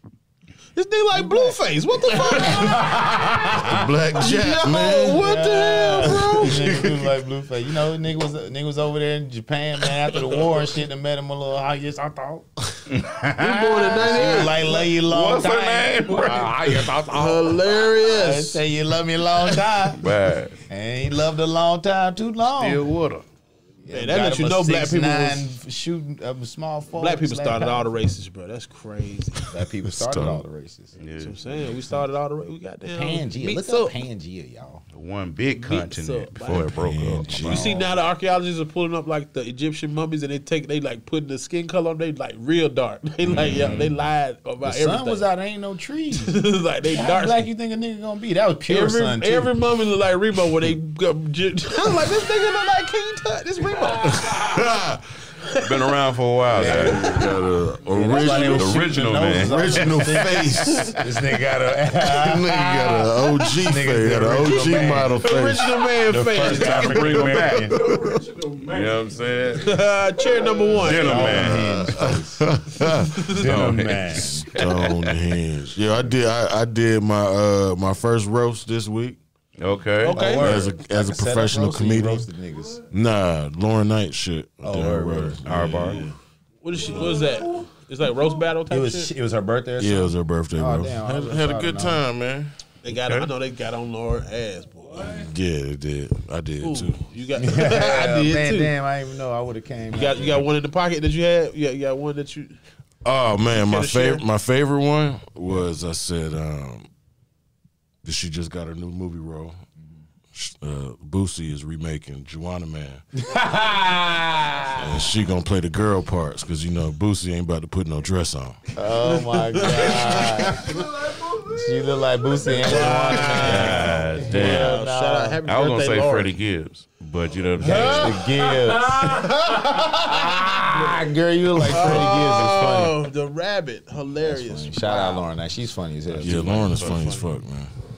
This nigga like Blueface. What the fuck? The black jack, Yo, man. what the hell, bro? Nigga look like Blueface. You know, nigga was nigga was over there in Japan, man, after the war and shit, and met him a little high. Yes, I thought. You born in He 98. like love you long What's her time. name? I Hilarious. say you love me a long time, Bad. and he loved a long time too long. Still water. Yeah, that lets you know black people was, was, shooting of a small forward. black people started all the races, bro. That's crazy. That's black people started all the races. what I'm saying. We started all the ra- we got down. Pangea, look up Pangea, y'all. One big continent up. before it broke up. You see now the archaeologists are pulling up like the Egyptian mummies and they take they like putting the skin color on they like real dark. They like yeah, they lied about The sun everything. was out, there ain't no trees. like they How dark. black you think a nigga gonna be? That was pure every sun too. every mummy look like Remo where they go, I was like this nigga look like King Tut. This Remo. Been around for a while. Got a That's why they original, was shooting original the noses man. off. original face. This nigga got a. nigga got an OG face. Got an OG original man. model face. Original man face. time to bring them back. You know Right. what I'm saying? Uh, chair number one. Gentleman. Denim man. Stonehenge. Yeah, I did. I, I did my uh, my first roast this week Okay. Okay. Word. as a as a Set up professional roast and you comedian. roasted niggas. Nah, Lauren Knight shit. Oh, Damn word, right. word. Yeah, yeah. What is she, what is that? It's like roast battle type It was shit. it was her birthday. Yeah, Or it something? was her birthday, Oh, bro. damn, I had was had a excited good now. time, man. They got I know they got on Laura ass, boy. Yeah, it did. I did Ooh, too. you got Yeah, I did Oh, man, too. damn, I didn't even know I would have came. You got you got one in the pocket that you had. Yeah, you got one that you. Oh man, my Should've shared. favorite my favorite one was I said um, that she just got her new movie role. uh, Boosie is remaking Juana Man. and she gonna play the girl parts because you know Boosie ain't about to put no dress on. Oh my god. she look like Boosie and Juana. God Ah, damn. Uh, Shout out, happy I was gonna birthday, say Lauren. Freddie Gibbs, but you know, the Gangsta Gibbs. Ah, Girl, you look like Freddie Oh, the rabbit, hilarious! Gibbs is funny. Shout out Lauren. Now she's funny as hell. Yeah, Lauren is funny as fuck, man.